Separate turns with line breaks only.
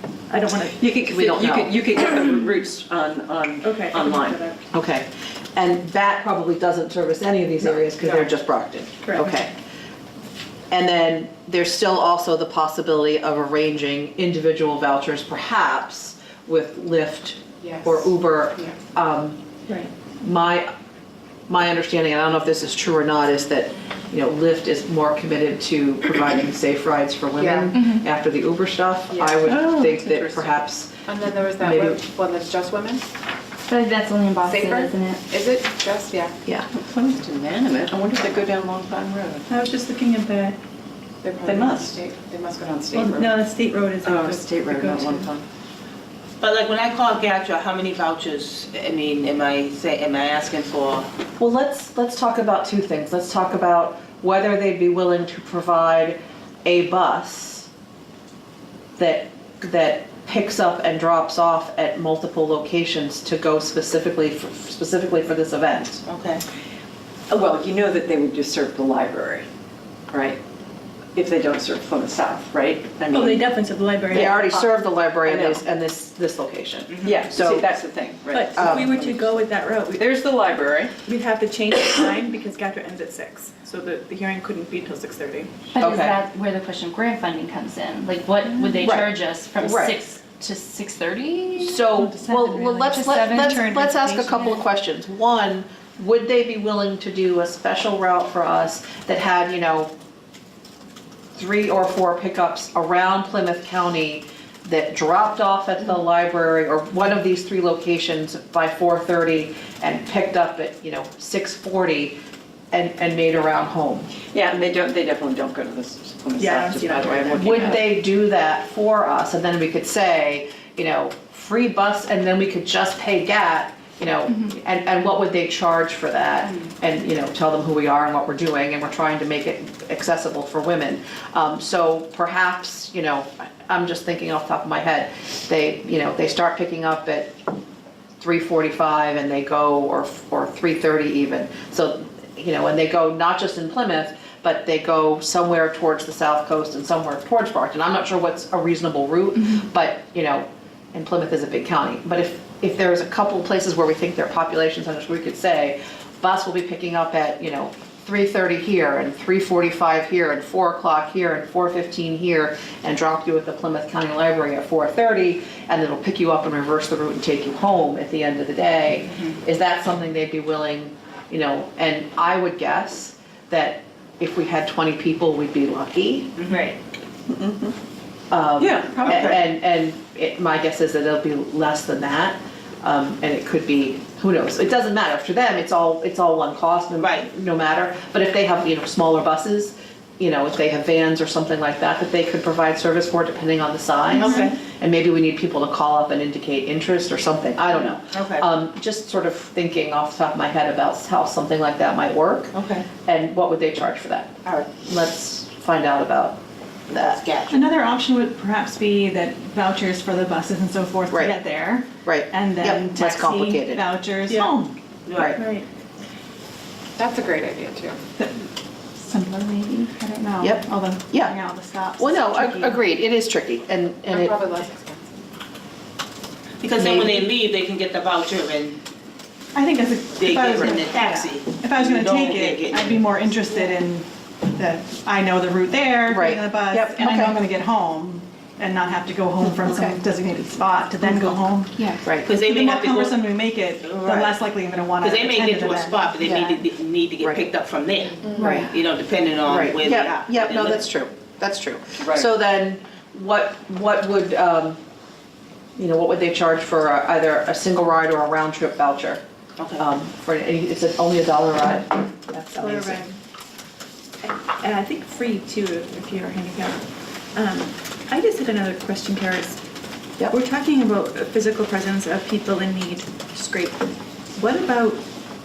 I don't want to.
You could,
We don't
you
know.
could, you could get the routes on, on,
Okay.
online.
Okay, and that probably doesn't service any of these areas because they're just Brockton?
Correct.
Okay. And then there's still also the possibility of arranging individual vouchers perhaps with Lyft or
Yes.
Uber.
Yeah.
Um,
Right.
My, my understanding, and I don't know if this is true or not, is that, you know, Lyft is more committed to providing safe rides for women after the Uber stuff. I
Yeah.
would
Mm-hmm. Oh,
think
that's
that
interesting.
perhaps,
And then there was that
Maybe-
wo- one that's just women?
feel like that's only in Boston,
Safer?
isn't it?
Is it just, yeah,
yeah.
Someone's inanimate, I wonder if they go down Long Pond Road.
I was just looking at that.
they're probably on
must.
state, they must go down state
Well,
road.
no, the state road is. a
Oh,
good-
State
a
Road, not
go-to.
Long Pond.
But like when I call Gatra, how many vouchers, I mean, am I say, am I asking for?
Well, let's, let's talk about two things. Let's talk about whether they'd be willing to provide a bus that, that picks up and drops off at multiple locations to go specifically, for- specifically for this event.
Okay.
Oh, Well, you know that they would just serve the library, right? If they don't serve Plymouth South, right? I
Oh, they
mean,
definitely said the library.
They already serve the library
I know. Mm-hmm.
and this, and this, this location.
Yeah,
So-
so that's the thing,
But
right?
if we were to go with that route, we-
There's the library.
we'd have to change the time because GATRA ends at six. So the, the hearing couldn't be until 6:30.
But
Okay.
is that where the question of grant funding comes in? Like, what would they
Right.
charge us from
Right.
six to six thirty?
So, well, well, let's, let's, let's let's ask a couple of questions. One, would they be willing to do a special route for us that had, you know, three or four pickups around Plymouth County that dropped off at the library or one of these three locations by 4:30 and picked up at, you know, 6:40 and, and made around home?
Yeah, and they don't, they definitely don't go to the s- Plymouth
Yeah, I
South,
don't
just
see
by the
that
way, I'm
going
looking at
Would
it.
they do that for us? And then we could say, you know, free bus, and then we could just pay GAT, you know, and, and what would they charge for that? And, you know, tell them who we are and what we're doing, and we're trying to make it accessible for women. Um, So perhaps, you know, I- I'm just thinking off the top of my head, they, you know, they start picking up at 3:45 and they go, or, or 3:30 even. So, you know, and they go not just in Plymouth, but they go somewhere towards the south coast and somewhere towards Brockton. I'm not sure what's a reasonable route, but, you know, and Plymouth is a big county. But if, if there's a couple places where we think there are population centers, we could say, bus will be picking up at, you know, 3:30 here and 3:45 here and 4 o'clock here and 4:15 here and drop you at the Plymouth County Library at 4:30 and it'll pick you up and reverse the route and take you home at the end of the day. Is that something they'd be willing, you know, and I would guess that if we had 20 people, we'd be lucky.
Right.
Um,
Yeah, probably.
And, and it- my guess is that it'll be less than that. Um, And it could be, who knows? It doesn't matter. For them, it's all, it's all one cost, no-
Right.
no matter. But if they have, you know, smaller buses, you know, if they have vans or something like that, that they could provide service for depending on the size.
Okay.
And maybe we need people to call up and indicate interest or something. I don't know.
Okay.
Um, Just sort of thinking off the top of my head about how something like that might work.
Okay.
And what would they charge for that?
All right.
Let's find out about that.
That's Gatra.
Another option would perhaps be that vouchers for the buses and so forth to
Right.
get there,
Right.
and then
Yep, less
taxi
complicated.
vouchers
Yeah.
home.
Right.
Right.
That's a great idea too.
Simpler maybe, E. I don't know.
Yep.
Although,
Yeah.
figuring out all the stops.
Well,
is
no, ag-
tricky.
agreed, it is tricky, and, and
And
it,
probably less expensive.
Because then when they leave, they can get the voucher and
I think as a,
they
if I was
get
gonna,
in the taxi.
if I was gonna
You don't
take
get
it, I'd be more interested in the, I know the route there,
Right.
getting on the bus,
Yep,
and I know
okay.
I'm gonna get home and not have to go home from
Okay.
some designated spot to then go home.
Yeah.
right,
Because they
The
may
more
have to go,
cumbersome we make it, the
Right.
less likely I'm gonna wanna
because they
attend
may get to a
event.
spot, but they may need, need to
Right.
get picked up from there.
Right.
You know, depending on
right.
where they
Yep,
are.
Yep, no, that's true, that's true.
Right.
So then, what, what would, um, you know, what would they charge for uh, either a single ride or a round trip voucher?
Okay.
Um, For, any- it's a- only a dollar ride, that's
Color
amazing.
red. And I think free too, if you're handicapped. Um, I just had another question, Karis.
Yep.
We're talking about physical presence of people in need, scrape. What about